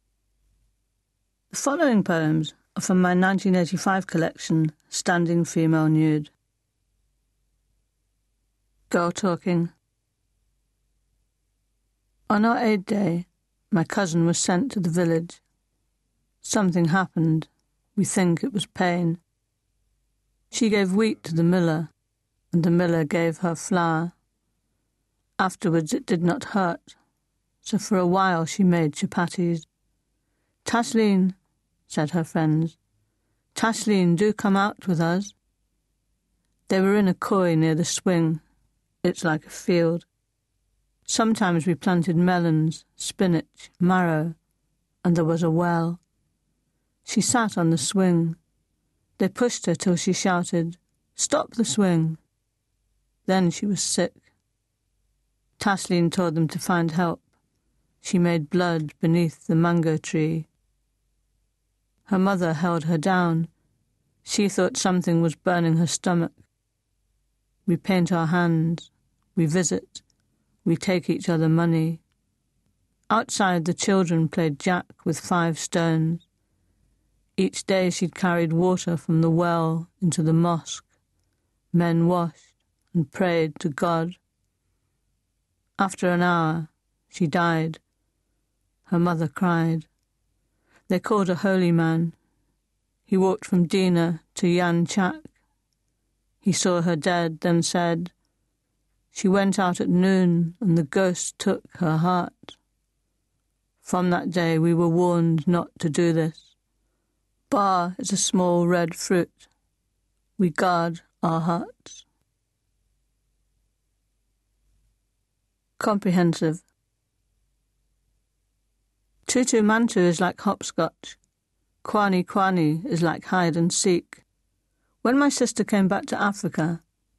The following poems are from my 1985 collection, Standing Female Nude. Girl Talking. On our Eid Day, my cousin was sent to the village. Something happened. We think it was pain. She gave wheat to the miller and the miller gave her flour. Afterwards it did not hurt, so for a while she made chapatis. Tasleen, said her friends, Tasleen, do come out with us. They were in a koi near the swing. It's like a field. Sometimes we planted melons, spinach, marrow, and there was a well. She sat on the swing. They pushed her till she shouted, Stop the swing! Then she was sick. Tasleen told them to find help. She made blood beneath the mango tree. Her mother held her down. She thought something was burning her stomach. We paint our hands. We visit. We take each other money. Outside, the children played jack with five stones. Each day she'd carried water from the well into the mosque. Men washed and prayed to God. After an hour, she died. Her mother cried. They called a holy man. He walked from Dina to Yan Chak. He saw her dead, then said, She went out at noon, and the ghost took her heart. From that day we were warned not to do this. Bar is a small red fruit. We guard our hearts. Comprehensive. Tutu Mantu is like hopscotch. Kwani Kwani is like hide and seek. When my sister came back to Africa,